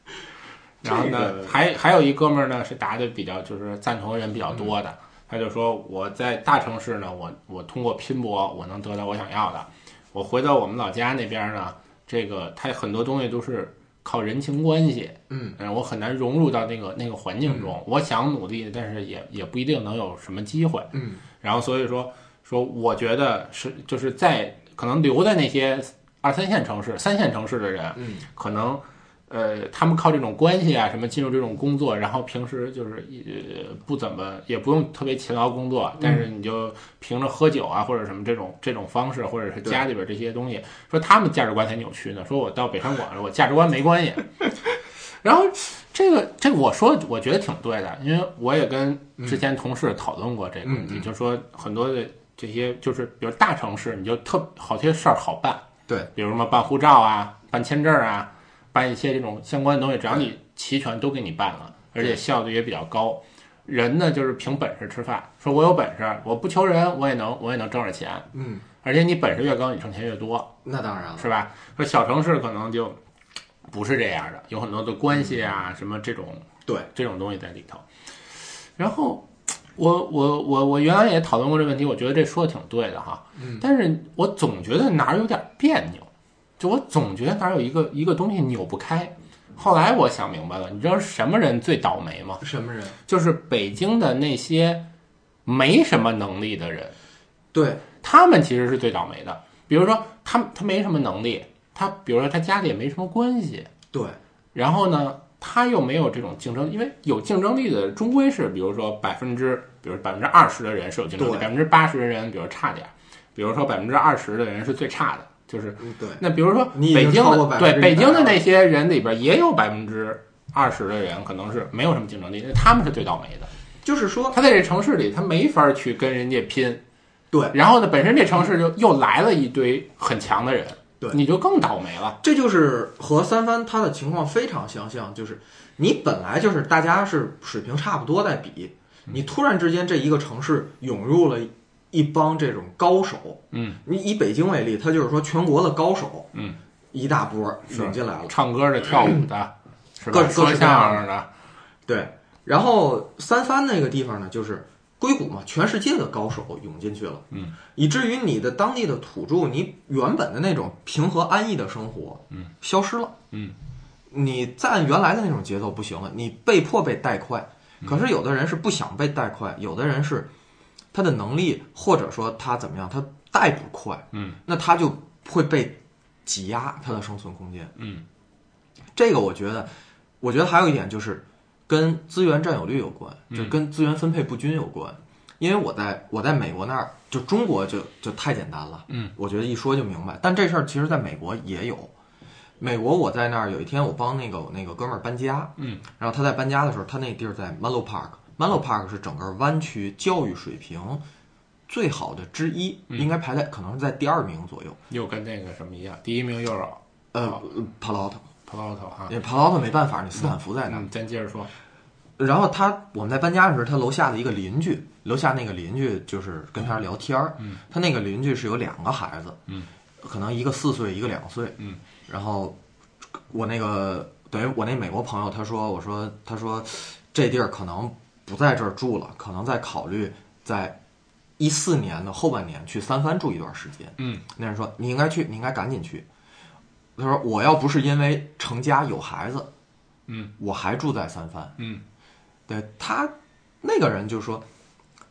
然后呢，这个还还有一哥们儿呢是答的比较就是赞同的人比较多的，他就说我在大城市呢，我我通过拼搏我能得到我想要的，我回到我们老家那边呢，这个他很多东西都是靠人情关系，嗯嗯，我很难融入到那个那个环境中。我想努力，但是也也不一定能有什么机会。嗯，然后所以说说，我觉得是就是在可能留在那些二三线城市、三线城市的人，嗯，可能呃，他们靠这种关系啊什么进入这种工作，然后平时就是呃不怎么也不用特别勤劳工作，但嗯是你就凭着喝酒啊或者什么这种这种方式，或者是对家里边这些东西，说他们价值观才扭曲呢。说我到北上广了，我价值观 没关系。然后这个这个我说我觉得挺对的，因为我也跟之前同事讨论过这个问题，嗯嗯嗯就说很多的这些就是比如大城市，你就特好些事儿好办，对，比如什么办护照啊、办签证啊、办一些这种相关的东西，只要你齐全都给你办了，而且效率也比较高。人呢就是凭本事吃饭，说我有本事，我不求人，我也能我也能挣着钱，嗯，而且你本事越高，你挣钱越多。那当然了，是吧？说小城市可能就不是这样的，有很多的关系啊，什么这种对这种东西在里头。然后我我我我原来也讨论过这问题，我觉得这说的挺对的哈，嗯但是我总觉得哪儿有点别扭，就我总觉得哪儿有一个一个东西扭不开。后来我想明白了，你知道什么人最倒霉吗？什么人？就是北京的那些没什么能力的人。对，他们其实是最倒霉的。比如说，他他没什么能力，他比如说他家里也没什么关系，对，然后呢，他又没有这种竞争，因为有竞争力的终归是，比如说百分之，比如百分之二十的人是有竞争力，对百分之八十的人比如差点儿，比如说百分之二十的人是最差的，就是嗯，对，那比如说你已北经京超过的100%对北京的那些人里边也有百分之二十的人可能是没有什么竞争力，那他们是最倒霉的。就是说，他在这城市里，他没法去跟人家拼，对，然后呢，本身这城市就又来了一堆很强的人，对你就更倒霉了。这就是和三番他的情况非常相像，就是你本来就是大家是水平差不多在比，嗯你突然之间这一个城市涌入了一帮这种高手，嗯，你以北京为例，他就是说全国的高手，嗯，一大波是涌进来了，唱歌的、跳舞的，是吧各？说各式各相样声的，对。然后三番那个地方呢，就是硅谷嘛，全世界的高手涌进去了，嗯，以至于你的当地的土著，你原本的那种平和安逸的生活，嗯，消失了。嗯，你再按原来的那种节奏不行了，你被迫被带快。嗯可是有的人是不想被带快，有的人是他的能力或者说他怎么样，他带不快，嗯，那他就会被挤压他的生存空间。嗯，这个我觉得，我觉得还有一点就是跟资源占有率有关，嗯就跟资源分配不均有关。因为我在我在美国那儿，就中国就就太简单了，嗯，我觉得一说就明白。但这事儿其实在美国也有。美国我在那儿有一天，我帮那个我那个哥们儿搬家，嗯，然后他在搬家的时候，他那地儿在 Menlo Park，Menlo Park 是整个湾区教育水平最好的之一，嗯应该排在可能是在第二名左右。又跟那个什么一样，第一名又是呃，Palo Alto， Palo Alto 啊。因为 Palo Alto 没办法，你斯坦福在那儿。嗯，咱接着说，然后他我们在搬家的时候，他楼下的一个邻居，楼下那个邻居就是跟他聊天儿，嗯他那个邻居是有两个孩子，嗯，可能一个四岁，一个两岁，嗯，然后我那个等于我那美国朋友他说，我说他说这地儿可能不在这儿住了，可能在考虑在一四年的后半年去三藩住一段时间，嗯那人说你应该去，你应该赶紧去。他说我要不是因为成家有孩子，嗯我还住在三藩。嗯对他那个人就说，